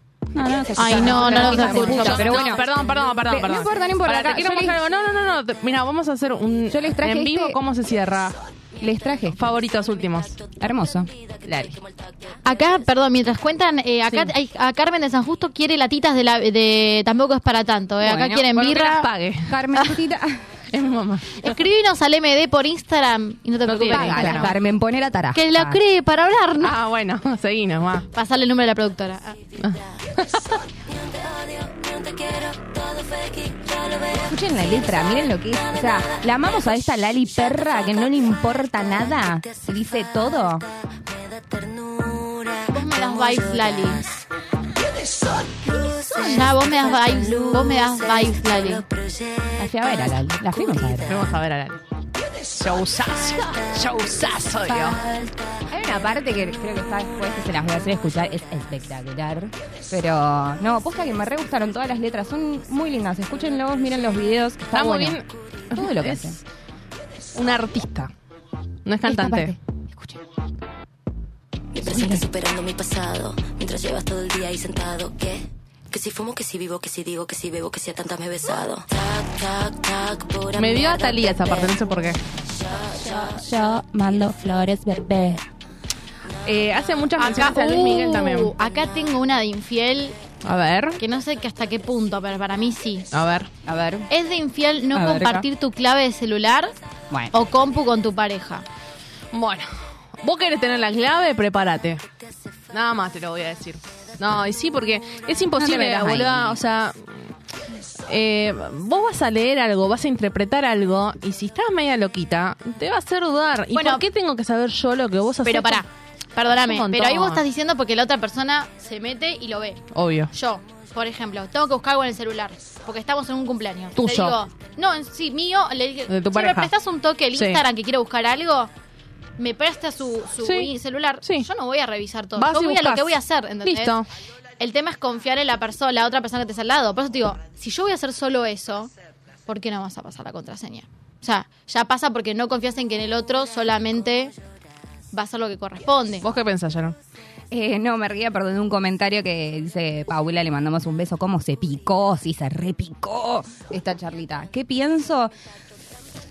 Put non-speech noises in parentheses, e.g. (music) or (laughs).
No, no, los Ay, no, no los Hija de escucho. puta, Ah, pero No, bueno. perdón, perdón, perdón, Pe- no perdón. importa, no importa, Pará, acá- te quiero yo les- mostrar algo. No, no, no, no. te- Mira, vamos a hacer un Yo les traje en vivo este- cómo se cierra. Les traje. Favoritos últimos. Hermoso. Lari. Acá, perdón, mientras cuentan, eh, acá hay- a Carmen de San Justo quiere latitas de, la, de tampoco es para tanto. eh. acá Bueno, quieren Bueno, que las birra. pague. (laughs) Carmencita. Es mi mamá. Escribinos al MD por Instagram y no te No preocupes. tiene Págala, Instagram. Carmen, poné la taraja. Que lo cree para hablar, ¿no? Ah, bueno, (laughs) seguimos, va. Pasarle el número de la productora. Ah. Escuchen la letra, miren lo que es. O sea, la amamos a esta Lali perra que no le importa nada. y Dice todo. Ah, Vos me das vibes, Lali. Ya, vos me das vibes. Vos me das vibes, Lali. La fui a ver a Lali. La fuimos a ver. Vamos a ver a Lali. Showzazo. Showzazo, yo. Hay una parte que creo que está después que se las voy a hacer escuchar. Es espectacular. Pero no, posta que me re gustaron todas las letras. Son muy lindas. Escúchenlos, miren los videos. Está, Está muy bueno. bien. Todo lo que Es hace. Un artista. No es cantante. Mi presente superando mi pasado. Mientras llevas todo el día ahí sentado. ¿Qué? Que si fumo, que si vivo, que si digo, que si bebo, que si a tantas me he besado. Tac, tac, tac, pura Me dio a mierda, Talía esa bebé. parte, no sé por qué. yo mando flores, bebé. Eh, hace muchas Acá, menciones a Luis Miguel uh, también. acá tengo una de infiel A ver. que no sé que hasta qué punto, pero para mí sí. A ver. A ver. Es de infiel no A ver, acá. compartir tu clave de celular Bueno. o compu con tu pareja. Bueno, vos querés tener la clave, prepárate. Nada más te lo voy a decir. No, y sí, porque es imposible, metas ahí. boluda. O sea, eh, vos vas a leer algo, vas a interpretar algo, y si estás media loquita, te va a hacer dudar. ¿Y Bueno, por qué tengo que saber yo lo que vos haces? Pero pará, perdóname, Es un montón. pero ahí vos estás diciendo porque la otra persona se mete y lo ve. Obvio. Yo, por ejemplo, tengo que buscar algo en el celular porque estamos en un cumpleaños. Tuyo. Le digo, no, en- sí, mío. Le dije, De tu "Che, pareja". ¿me prestas un toque el Sí. Instagram que quiero buscar algo? Me presta su, su Sí. celular. Sí. Yo no voy a revisar todo. Vas Yo y voy a lo buscas. que voy a hacer, ¿entendés? Listo. El tema es confiar en la persona, la otra persona que te está al lado. Por eso te digo, si yo voy a hacer solo eso, ¿por qué no vas a pasar la contraseña? O sea, ya pasa porque no confías en que en el otro solamente va a hacer lo que corresponde. (laughs) ¿Vos qué pensás, Sharon? Eh, no, me ría, perdón, de un comentario que dice Paula, le mandamos un beso. ¿Cómo se picó? Sí, se repicó esta charlita. ¿Qué pienso?